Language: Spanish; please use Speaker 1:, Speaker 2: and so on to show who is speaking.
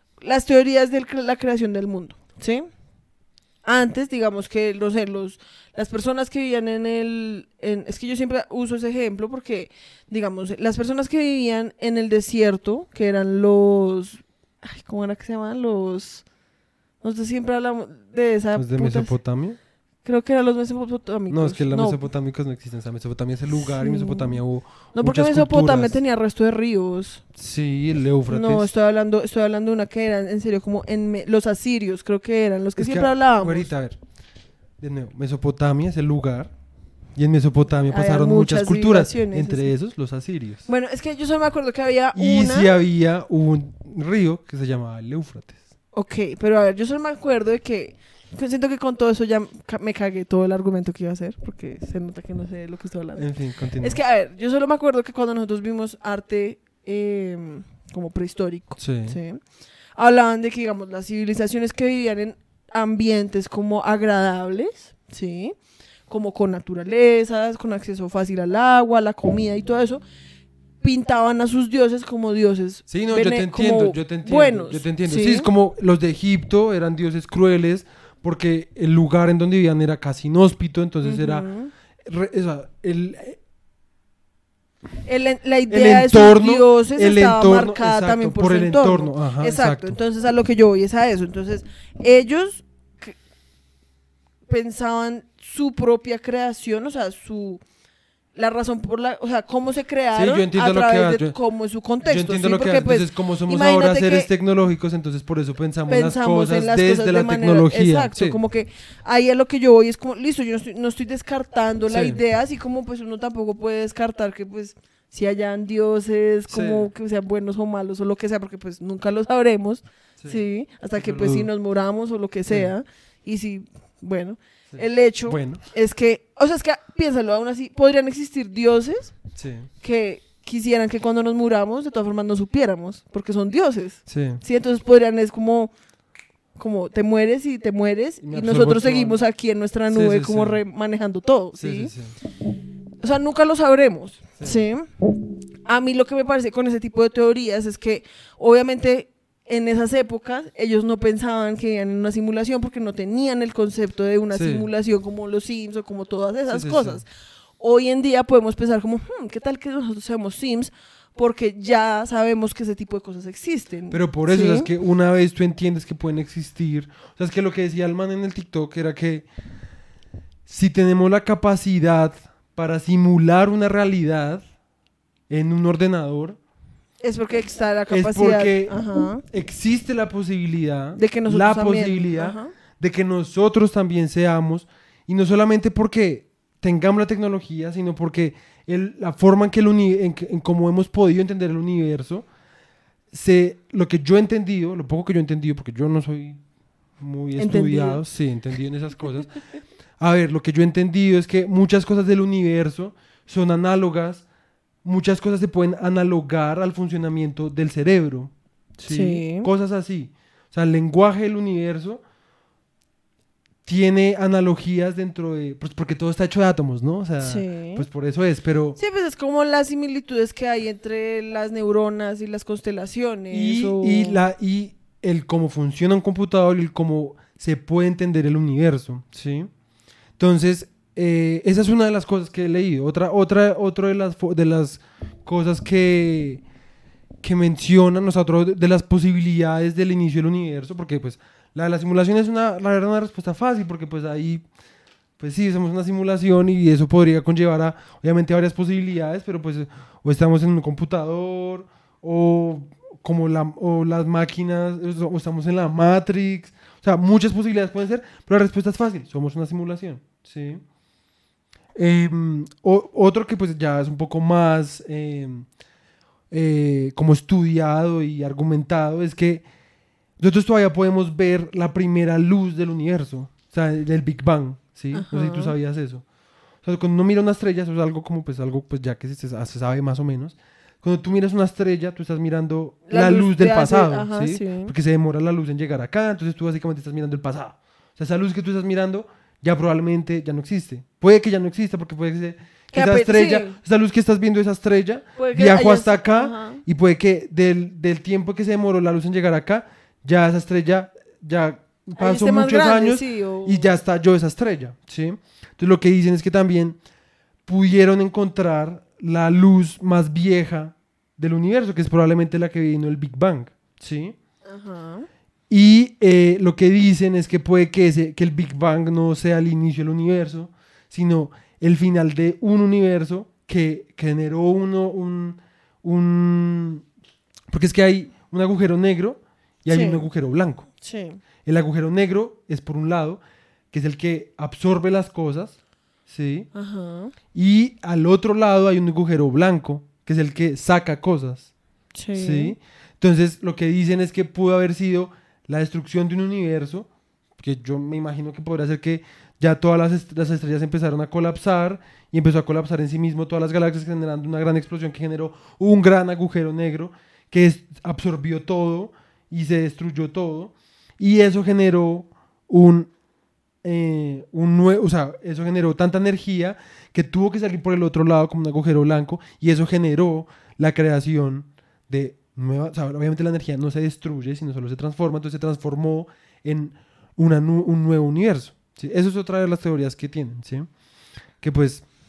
Speaker 1: las teorías de la creación del mundo, ¿sí? Antes, digamos que, no sé, los, las personas que vivían en el... en- es que yo siempre uso ese ejemplo porque, digamos, las personas que vivían en el desierto, que eran los... Ay, ¿Cómo era que se llamaban? Los... Nosotros siempre hablamos de esa...
Speaker 2: ¿Los de
Speaker 1: putas-
Speaker 2: Mesopotamia?
Speaker 1: Creo que eran los mesopotámicos.
Speaker 2: No, es que los
Speaker 1: no,
Speaker 2: mesopotámicos no existen. O sea, Mesopotamia es el lugar y
Speaker 1: Sí.
Speaker 2: Mesopotamia hubo...
Speaker 1: no, porque Mesopotamia
Speaker 2: culturas.
Speaker 1: tenía resto de ríos.
Speaker 2: Sí, el Éufrates.
Speaker 1: No, estoy hablando, estoy hablando de una que eran, en serio, como en los asirios, creo que eran los que
Speaker 2: Es que,
Speaker 1: siempre hablábamos.
Speaker 2: Ahorita, a ver. De nuevo, Mesopotamia es el lugar. Y en Mesopotamia pasaron muchas,
Speaker 1: muchas
Speaker 2: culturas. Entre
Speaker 1: sí.
Speaker 2: esos, los asirios.
Speaker 1: Bueno, es que yo solo me acuerdo que había
Speaker 2: Y
Speaker 1: una.
Speaker 2: sí había un río que se llamaba el Éufrates.
Speaker 1: Ok, pero a ver, yo solo me acuerdo de que. Que siento que con todo eso ya me cagué todo el argumento que iba a hacer, porque se nota que no sé de lo que estoy hablando.
Speaker 2: En fin, continúa.
Speaker 1: Es que, a ver, yo solo me acuerdo que cuando nosotros vimos arte eh, como prehistórico,
Speaker 2: Sí.
Speaker 1: ¿sí? hablaban de que, digamos, las civilizaciones que vivían en ambientes como agradables, ¿sí? Como con naturalezas, con acceso fácil al agua, la comida y todo eso, pintaban a sus dioses como dioses.
Speaker 2: Sí, no, yo te entiendo, yo te entiendo.
Speaker 1: buenos,
Speaker 2: yo te entiendo.
Speaker 1: ¿sí?
Speaker 2: ¿sí? es como los de Egipto eran dioses crueles porque el lugar en donde vivían era casi inhóspito, entonces era... Re- o sea, el,
Speaker 1: El- la idea
Speaker 2: entorno-
Speaker 1: de sus dioses
Speaker 2: el
Speaker 1: estaba
Speaker 2: entorno,
Speaker 1: marcada
Speaker 2: exacto,
Speaker 1: también por,
Speaker 2: por
Speaker 1: su
Speaker 2: el
Speaker 1: entorno.
Speaker 2: entorno, ajá,
Speaker 1: exacto.
Speaker 2: exacto.
Speaker 1: entonces a lo que yo voy es a eso. Entonces, ellos pensaban su propia creación, o sea, su la razón por la, o sea, cómo se crearon
Speaker 2: yo entiendo
Speaker 1: a
Speaker 2: lo que
Speaker 1: través
Speaker 2: vas,
Speaker 1: de
Speaker 2: yo-
Speaker 1: cómo es su contexto.
Speaker 2: Yo entiendo
Speaker 1: ¿sí?
Speaker 2: lo que
Speaker 1: Porque,
Speaker 2: haces.
Speaker 1: pues,
Speaker 2: Entonces, como somos ahora seres
Speaker 1: que
Speaker 2: tecnológicos, entonces por eso pensamos, las
Speaker 1: pensamos
Speaker 2: cosas
Speaker 1: en las
Speaker 2: desde
Speaker 1: cosas
Speaker 2: la
Speaker 1: de manera-
Speaker 2: tecnología.
Speaker 1: Exacto,
Speaker 2: Sí.
Speaker 1: como que ahí a lo que yo voy es como, listo, yo no estoy, no estoy descartando la
Speaker 2: Sí.
Speaker 1: idea, así como pues uno tampoco puede descartar que pues si hayan dioses como
Speaker 2: Sí.
Speaker 1: que sean buenos o malos o lo que sea, porque pues nunca lo sabremos,
Speaker 2: Sí.
Speaker 1: ¿sí? Hasta
Speaker 2: Sí,
Speaker 1: que
Speaker 2: yo
Speaker 1: pues si nos moramos o lo que
Speaker 2: Sí.
Speaker 1: sea, y si, bueno,
Speaker 2: Sí.
Speaker 1: el hecho
Speaker 2: Bueno,
Speaker 1: es que, o sea, es que piénsalo, aún así, podrían existir dioses
Speaker 2: sí,
Speaker 1: que quisieran que cuando nos muramos, de todas formas no supiéramos, porque son dioses.
Speaker 2: sí.
Speaker 1: Sí, entonces podrían, es como, como te mueres y te mueres
Speaker 2: Y
Speaker 1: nosotros seguimos aquí en nuestra nube como re- manejando todo, ¿sí? O sea, nunca lo sabremos. Sí. A mí lo que me parece con ese tipo de teorías es que obviamente en esas épocas ellos no pensaban que iban en una simulación porque no tenían el concepto de una
Speaker 2: Sí.
Speaker 1: simulación como los Sims o como todas esas
Speaker 2: sí,
Speaker 1: cosas. Hoy en día podemos pensar como, "Hmm, ¿qué tal que nosotros seamos Sims? porque ya sabemos que ese tipo de cosas existen.
Speaker 2: Pero por eso es que una vez tú entiendes que pueden existir, o sea, es que lo que decía el man en el TikTok era que si tenemos la capacidad para simular una realidad en un ordenador,
Speaker 1: Es porque está la
Speaker 2: es
Speaker 1: capacidad
Speaker 2: porque
Speaker 1: ajá,
Speaker 2: existe la posibilidad,
Speaker 1: de que nosotros
Speaker 2: la
Speaker 1: también,
Speaker 2: posibilidad
Speaker 1: ajá.
Speaker 2: de que nosotros también seamos, y no solamente porque tengamos la tecnología, sino porque el- la forma en que el uni- en, en cómo hemos podido entender el universo, se, lo que yo he entendido, lo poco que yo he entendido, porque yo no soy muy
Speaker 1: Entendido.
Speaker 2: estudiado, sí, entendido en esas cosas. A ver, lo que yo he entendido es que muchas cosas del universo son análogas, muchas cosas se pueden analogar al funcionamiento del cerebro. ¿sí?
Speaker 1: Sí.
Speaker 2: Cosas así. O sea, el lenguaje del universo tiene analogías dentro de... Pues porque todo está hecho de átomos, ¿no? O sea,
Speaker 1: Sí.
Speaker 2: pues por eso es, pero...
Speaker 1: Sí, pues es como las similitudes que hay entre las neuronas y las constelaciones.
Speaker 2: Y,
Speaker 1: o-
Speaker 2: y la, y el cómo funciona un computador y el cómo se puede entender el universo, ¿sí? Entonces, eh, esa es una de las cosas que he leído. Otra, otra, otra de, las, de las cosas que, que mencionan, otro de- de las posibilidades del inicio del universo, porque pues la de la simulación es una, la verdad, una respuesta fácil, porque pues ahí, pues sí, somos una simulación y eso podría conllevar a, obviamente, varias posibilidades, pero pues o estamos en un computador, o como la, o las máquinas, o estamos en la Matrix, o sea, muchas posibilidades pueden ser, pero la respuesta es fácil, somos una simulación, ¿sí? Em, o- otro que pues ya es un poco más em, eh, como estudiado y argumentado es que nosotros todavía podemos ver la primera luz del universo, o sea, del Big Bang, ¿sí? No sé si tú
Speaker 1: Ajá.
Speaker 2: sabías eso. O sea, cuando uno mira una estrella, eso es algo como, pues, algo, pues, ya que se, se sabe más o menos. Cuando tú miras una estrella, tú estás mirando la,
Speaker 1: La
Speaker 2: luz,
Speaker 1: luz
Speaker 2: del
Speaker 1: de hace-
Speaker 2: pasado,
Speaker 1: ajá,
Speaker 2: ¿sí?
Speaker 1: sí.
Speaker 2: Porque se demora la luz en llegar acá, entonces tú básicamente estás mirando el pasado. O sea, esa luz que tú estás mirando ya probablemente ya no existe. Puede que ya no exista porque puede que, esa estrella,
Speaker 1: sí.
Speaker 2: esa luz que estás viendo, esa estrella, viajó hasta acá
Speaker 1: ajá.
Speaker 2: y puede que del, del tiempo que se demoró la luz en llegar acá, ya esa estrella ya pasó muchos
Speaker 1: grande,
Speaker 2: años
Speaker 1: sí, o-
Speaker 2: y ya estalló esa estrella, ¿sí? Entonces lo que dicen es que también pudieron encontrar la luz más vieja del universo, que es probablemente la que vino el Big Bang, ¿sí?
Speaker 1: Ajá.
Speaker 2: Y eh, lo que dicen es que puede que, ese, que el Big Bang no sea el inicio del universo, sino el final de un universo que, que generó uno, un, un... Porque es que hay un agujero negro y hay
Speaker 1: Sí.
Speaker 2: un agujero blanco.
Speaker 1: Sí.
Speaker 2: El agujero negro es por un lado, que es el que absorbe las cosas, ¿sí?
Speaker 1: Ajá.
Speaker 2: Y al otro lado hay un agujero blanco, que es el que saca cosas,
Speaker 1: Sí.
Speaker 2: ¿sí? Entonces, lo que dicen es que pudo haber sido la destrucción de un universo, que yo me imagino que podría ser que ya todas las, las estrellas empezaron a colapsar y empezó a colapsar en sí mismo todas las galaxias generando una gran explosión que generó un gran agujero negro que absorbió todo y se destruyó todo. Y eso generó un eh, un nuevo, o sea, eso generó tanta energía que tuvo que salir por el otro lado como un agujero blanco y eso generó la creación de nueva, o sea, obviamente la energía no se destruye, sino solo se transforma, entonces se transformó en una nu- un nuevo universo. ¿sí? Eso es otra de las teorías que tienen, ¿sí? Que pues,